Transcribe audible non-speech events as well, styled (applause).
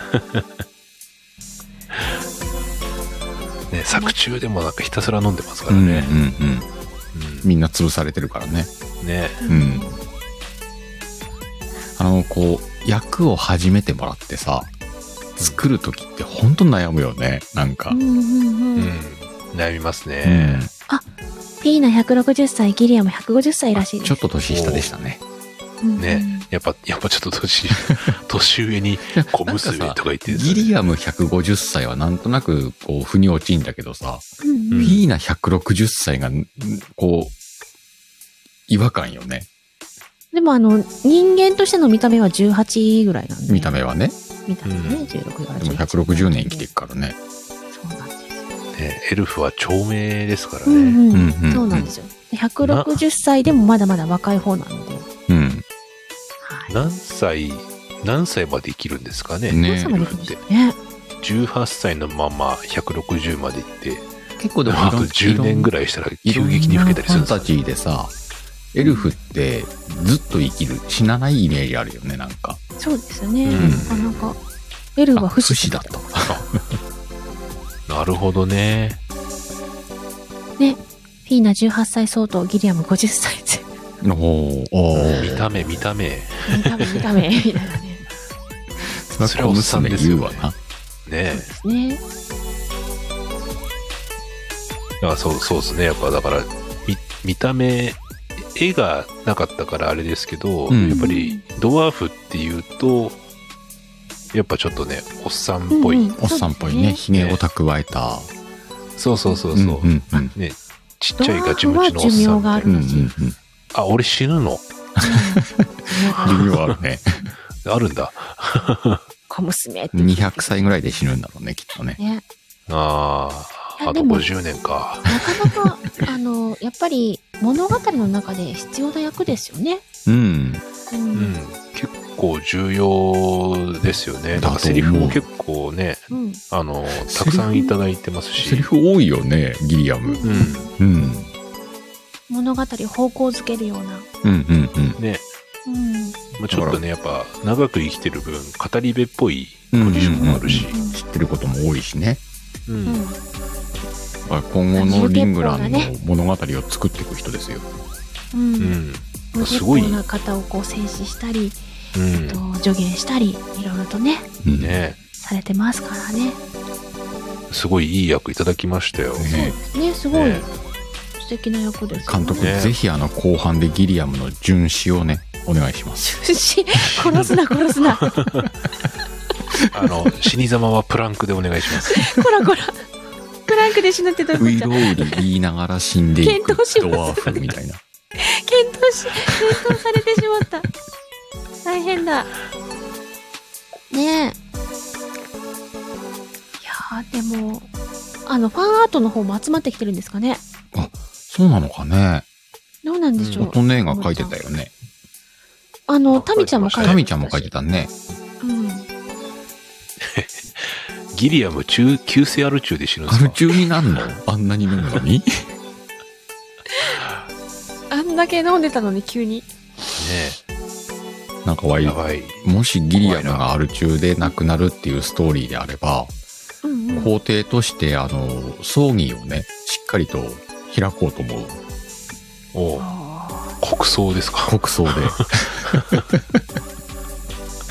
ね作中でもなんかひたすら飲んでますかうらんうんうね、ん。うみんな潰されてるからね。んねうん。あの、こう、役を始めてもらってさ、作る時ってほんと悩むよね。なんかう。んうんううんん。悩みますうねん、ピーナ160歳、ギリアも150歳らしいです。ちょっと年下でしたね。うんうんねやっぱやっぱちょっと年 (laughs) 年上に小娘とか言ってギリアム150歳はなんとなく、こう、腑に落ちんだけどさ、うんフうんィーナ160歳が、んこう、違和感よね。でもあの、人間としての見た目は18ぐらいなんで。見た目はね。見た目ね、16からでも18 160年生きていくからね。そうなんですよ。ねエルフは長命ですからうね、んううんんうんそうなんですよ。で160歳でもまだまだ若い方なので。うん。はい。何歳何歳まで生きるんですかねねそうなんですよね。 18歳のまま160までいって結構でもあと10年ぐらいしたら急激に老けたりするんファンですタかジーでさ、エルフってずっと生きる、死なないイメージあるよね、なんか。そうですよね。うんあなんか、ベルは不不死死だった。なるほどねフィーナ18歳相当、ギリアム50歳 (laughs) って。おーお見ーた目見た目見た目、見た目、みたいなね。それは娘言うわな。ねですね。だからそうそうですねやっぱだから見見た目絵がなかったからあれですけど、うんやっぱりドワーフっていうとやっぱちょっとねおっさんっぽい、うんうんおっさんっぽいね、。ひげを蓄えた。そうそうそうそう、んうんうんねちっドちゃワいーガチフムはチのおっ寿さん命がみたあいるうんうらんしい。うん。なあ俺死ぬの (laughs) 寿命あるね。あるんだ小娘って。 200歳ぐらいで死ぬんだろうね、きっとね。ね。あいあやあとでも50年かなかなか、あの、やっぱり物語の中で必要な役ですよね。うん。ううんん。結構重要ですよねだと思うなんかセリフも結構ねうん。あのたくさんいただいてますセしリフ多いよね、ギリアム。うんうん。物語を方向づけるような。うんうんうん。ねうん。まあ、ちょっとねやっぱ長く生きてる分語り部っぽいうんポジションもあるし、知ってることも多いしね。うんうん。今後のリングランの物語を作っていく人ですよ。うん。ううんん結すごい構な方をこう静止したり、うんと助言したり、いろいろとね、うんねされてますからね。すごいいい役いただきましたよ、ねね、すごいね素敵な役です、監督、ねぜひあの後半でギリアムの巡視をね、お願いします。殺すな、殺すな。こあの死に様はプランクでお願いしますらこら。クランクで死ぬってどうウいうイこロとーリ言いながら死んでいく検討しますドワーフみたいな。検討し、検討されてしまった。大変だ。ねえ。いやー、でも、あの、ファンアートの方も集まってきてるんですかね。そうなのかね。どうなんでしょう。乙女が書いてたよね。あの、タミちゃんも書いてタミちゃんも書いてたね。うん。ギリアム中、急性アル中で死ぬんでアすルか中になんのあんなに飲むのにあんだけ飲んでたのに急に。ねなんかわいやばい。もしギリアムがアル中で亡くなるっていうストーリーであれば、うんうん。皇帝として、あの、葬儀をね、しっかりと開こうと思う。おうあ国葬ですか。国葬で。